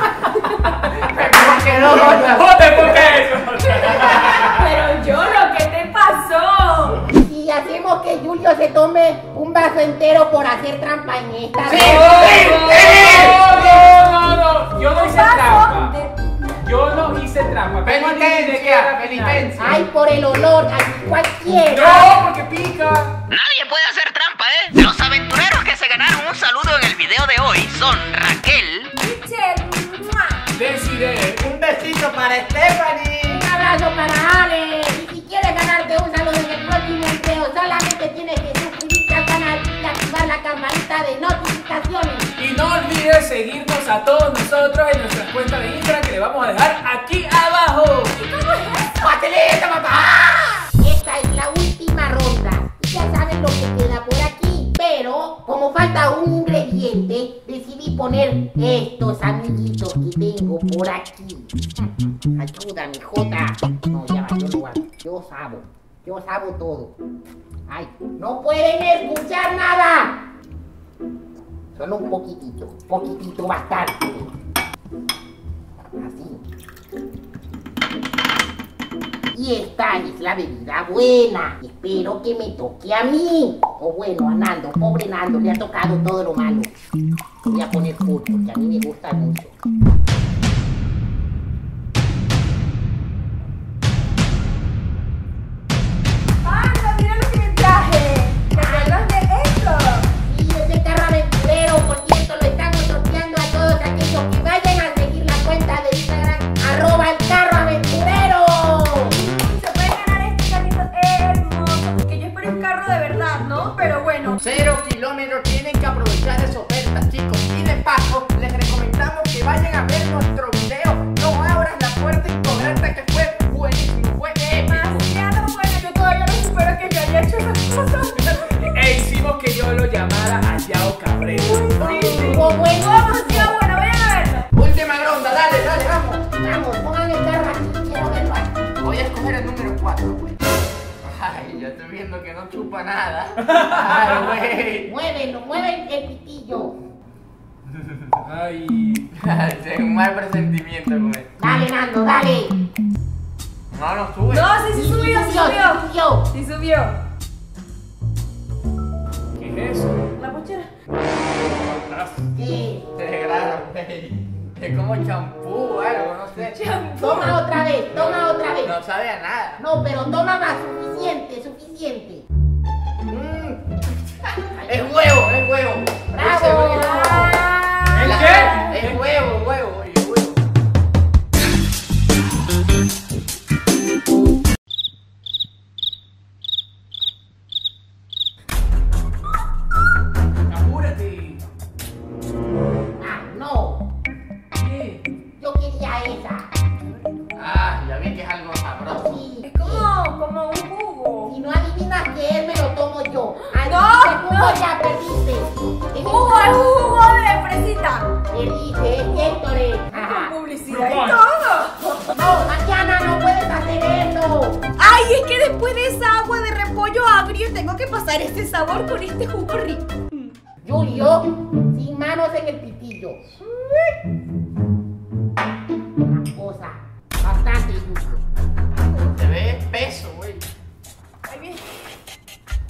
Mejor que no, no, no. ¡Pero Yola, qué te pasó! Si hacemos que Julio se tome un vaso entero por hacer trampa en esta. Sí, vez. sí, sí. no, no, no, yo no hice ¡Paso! trampa. de- Yo no hice trampa. ¿Cómo adivines de qué era Penitencia, la final? penitencia. Ay, por el olor, ay, cualquiera. No, porque pica. Nadie puede hacer trampa, ¿eh? Los aventureros que se ganaron un saludo en el video de hoy son Raquel, Michelle, ¡mua! Decidé. Un besito para este. Stephanie. Un abrazo para Ale. Y si quieres ganarte un saludo en el próximo video, solamente tienes que suscribirte al canal y activar la campanita de notificaciones. Y no olvides seguirnos a todos nosotros en nuestra cuenta de Instagram que le vamos a dejar aquí abajo. Facilita, papá. Esta es la última ronda. Y Ya saben lo que queda por aquí. Pero, como falta un ingrediente, decidí poner estos amiguitos que tengo por aquí. Ayúdame, Jota. No, ya va, yo lo hago. Yo sabo. Yo sabo todo. Ay, no pueden escuchar nada. Solo un poquitito. Poquitito bastante. Así. Y esta es la bebida buena. Espero que me toque a mí. O bueno, a Nando. Pobre Nando, le ha tocado todo lo malo. Voy a poner full porque a mí me gusta mucho. ¡Panda, mira lo que me traje! ¿Te acuerdas de esto? Y ese carro aventurero, por cierto, lo estamos sorteando a todos aquellos que vayan a seguir la cuenta de Instagram, arroba el carro aventurero. Se puede ganar este carrito hermoso, que yo espero un carro de verdad, ¿no? Pero bueno. Cero kilómetros tienen que aprovechar esa oferta, chicos. Y de paso, les recomendamos que vayan a ver nuestro video. No abras la puerta incoherente que fue buenísimo, fue épico. Demasiado bueno, yo todavía no supero que yo haya hecho esas cosas. E Oh, diciendo que no chupa nada. Ay, güey. Muévelo, mueve el pitillo. Ay. Tengo un mal presentimiento, güey. Dale, Nando, dale. No, no sube. No, sí, sí subió, sí subió. subió. Sí subió. ¿Qué es eso? La pochera. Sí. Se degrada, güey. Es como champú o algo, no sé. Toma otra vez, toma otra vez. No sabe a nada. No, pero toma más, suficiente, suficiente. Es huevo, es huevo. Ese ¡Bravo! huevo. ¿El qué? Es huevo, huevo, es huevo. Apúrate. ¡Ah, no! ¿Qué? Yo quería esa. Ah, ya vi que es algo sabroso. Sí. Es como, como un jugo. Si no adivinas qué es, me lo tomo yo. Al No, no, no. ya perdiste. Es Jugo es un jugo de fresita. Perdiste, es Héctor. eh". Con Ajá. publicidad y Broma. todo. No, Mariana, no puedes hacer eso. Ay, es que después de esa agua de repollo agrio tengo que pasar este sabor con este jugo rico. Julio, sin manos en el pitillo. Cosa, bastante Julio. Se ve espeso, güey. Ay, bien.